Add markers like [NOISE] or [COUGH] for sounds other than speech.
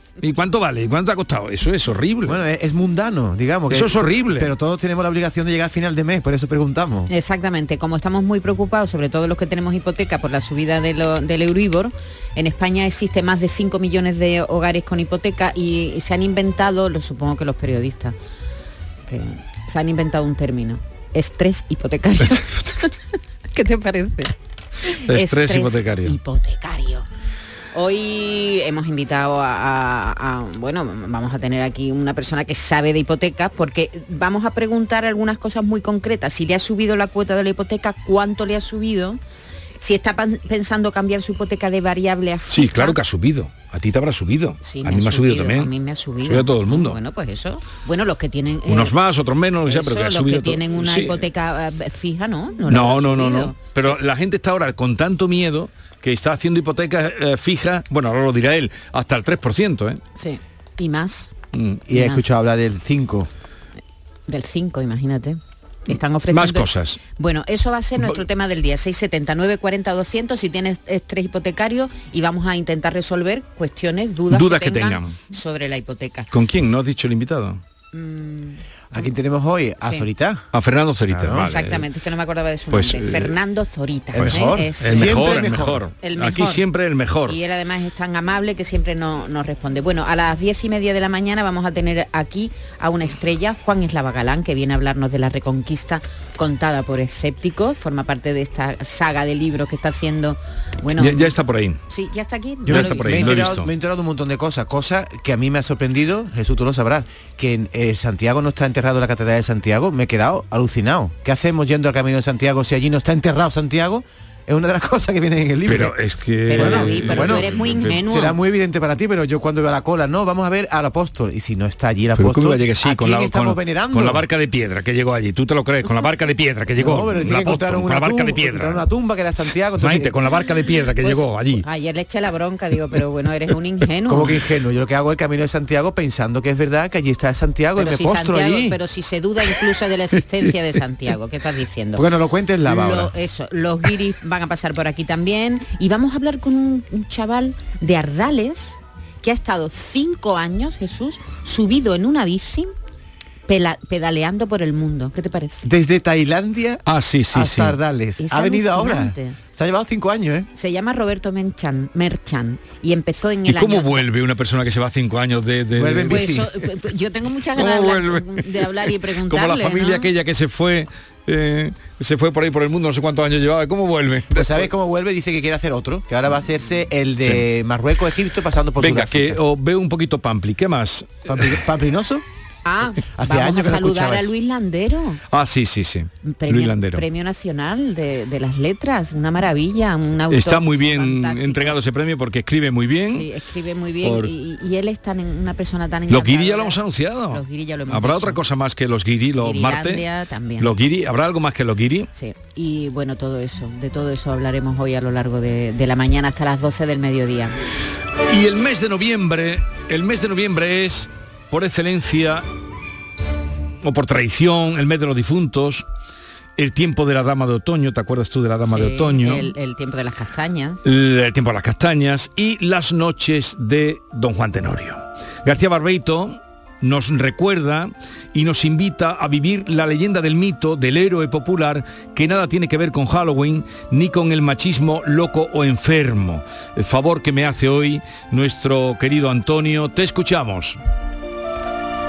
¿Y cuánto vale? ¿Y cuánto ha costado? Eso es horrible. Bueno, es, es mundano, digamos. Eso que- es horrible. Pero todos tenemos la obligación de llegar a final de mes, por eso preguntamos. Exactamente, como estamos muy preocupados, sobre todo los que tenemos hipoteca por la subida de lo- del Euribor, en España existe más de 5 millones de hogares con hipoteca y, y se han inventado, lo supongo que los periodistas, que se han inventado un término, estrés hipotecario. [LAUGHS] [LAUGHS] ¿Qué te parece? Estrés hipotecario. hipotecario. Hoy hemos invitado a, a- a- bueno, vamos a tener aquí una persona que sabe de hipotecas porque vamos a preguntar algunas cosas muy concretas. Si le ha subido la cuota de la hipoteca, cuánto le ha subido, si está pensando cambiar su hipoteca de variable a fija. Sí, claro que ha subido. A ti te habrá subido. Sí, a mí me ha subido, también. A mí me ha subido. Subido a todo el mundo. Bueno, pues eso. Bueno, los que tienen... eh, Unos más, otros menos, que sea, pero eso, que ha los subido que todo. tienen una Sí. hipoteca eh, fija, ¿no? No, no, no, no. Pero la gente está ahora con tanto miedo que está haciendo hipotecas eh, fijas, bueno, ahora lo dirá él, hasta el 3%, ¿eh? Sí. Y más. Mm. Y he Más. escuchado hablar del 5. Del 5, imagínate. Están ofreciendo... Más cosas. Bueno, eso va a ser nuestro tema del día, 679 40 200 si tienes estrés hipotecario y vamos a intentar resolver cuestiones, dudas, Dudas que, que tengan, tengan. sobre la hipoteca. ¿Con quién? ¿No has dicho el invitado? Aquí tenemos hoy a Sí. Zorita. A Fernando Zorita. Claro. vale. Exactamente, es que no me acordaba de su Pues, nombre. eh, Fernando Zorita. Pues, ¿eh? Es- el mejor, el el mejor. mejor. El Aquí mejor. siempre el mejor. Y él además es tan amable que siempre no- nos responde. Bueno, a las diez y media de la mañana vamos a tener aquí a una estrella, Juan Eslava Galán, que viene a hablarnos de la reconquista contada por escépticos. Forma parte de esta saga de libros que está haciendo. Bueno, Ya, ya está por ahí. Sí, ya está aquí. Yo No está por ahí, me, he lo he enterado, visto. me he enterado de un montón de cosas, cosas que a mí me ha sorprendido, Jesús tú lo sabrás, que en eh, Santiago no está enterrado en la Catedral de Santiago, me he quedado alucinado. ¿Qué hacemos yendo al Camino de Santiago si allí no está enterrado Santiago? Es una de las [LAUGHS] cosas que viene en el libro. Pero es que... Pero, David, pero tú eres muy ingenuo. Será muy evidente para ti, pero yo cuando veo a la cola, no, vamos a ver al apóstol. Y si no está allí el Pero apóstol, ¿cómo va a llegar así ¿a con quién la, estamos con, venerando? con la barca de piedra que llegó allí? ¿Tú te lo crees? Con la barca de piedra que llegó. No, pero el apóstol, con una la barca de tumba, piedra. una tumba que era Santiago. entonces- Maite, con la barca de piedra que Pues, llegó allí. Ayer le eché la bronca, digo, pero bueno, eres un ingenuo. Como que ingenuo, yo lo que hago es el camino de Santiago pensando que es verdad que allí está Santiago y pero me si, postro Santiago- allí. pero si se duda incluso de la existencia de Santiago, ¿qué estás diciendo? [LAUGHS] Porque no lo cuentes la Lo- eso, los guiris van a pasar por aquí también. Y vamos a hablar con un, un chaval de Ardales que ha estado cinco años, Jesús, subido en una bici pela- pedaleando por el mundo. ¿Qué te parece? Desde Tailandia Ah, sí, sí, hasta sí. Ardales. Es Ha venido ahora. Se ha llevado cinco años, ¿eh? Se llama Roberto Merchan, Merchan y empezó en ¿Y el cómo año... vuelve una persona que se va cinco años de... de- Vuelve en de- Pues eso, pues, pues, yo tengo muchas ¿Cómo ganas de hablar, vuelve? de hablar y preguntarle. [LAUGHS] Como la familia ¿no? aquella que se fue... eh, se fue por ahí por el mundo, no sé cuántos años llevaba. ¿Cómo vuelve? Pues sabes cómo vuelve, dice que quiere hacer otro, que ahora va a hacerse el de Marruecos, Egipto, pasando por Venga, que Sudáfrica. os veo un poquito pampli. ¿Qué más? Pampli- [LAUGHS] ¿Pamplinoso? Ah, Hace vamos años a saludar a. Luis Landero. Ah, sí, sí, sí. Premio, Luis Landero. Premio Nacional de, de las Letras, una maravilla, un autor Está muy bien fantástico. entregado ese premio porque escribe muy bien. Sí, escribe muy bien Por- y, y él es tan, una persona tan Los guiri ya lo hemos anunciado. Los guiri ya lo hemos ¿Habrá otra cosa más que los guiri, los martes? también. Los guiri, ¿habrá algo más que los guiri? Sí, y bueno, todo eso, de todo eso hablaremos hoy a lo largo de, de la mañana hasta las 12 del mediodía. Y el mes de noviembre, el mes de noviembre es por excelencia o por tradición el mes de los difuntos, el tiempo de la dama de otoño, ¿te acuerdas tú de la dama de otoño? El, el tiempo de las castañas. el tiempo de las castañas y las noches de Don Juan Tenorio. García Barbeito nos recuerda y nos invita a vivir la leyenda del mito del héroe popular que nada tiene que ver con Halloween ni con el machismo loco o enfermo. El favor que me hace hoy nuestro querido Antonio, te escuchamos.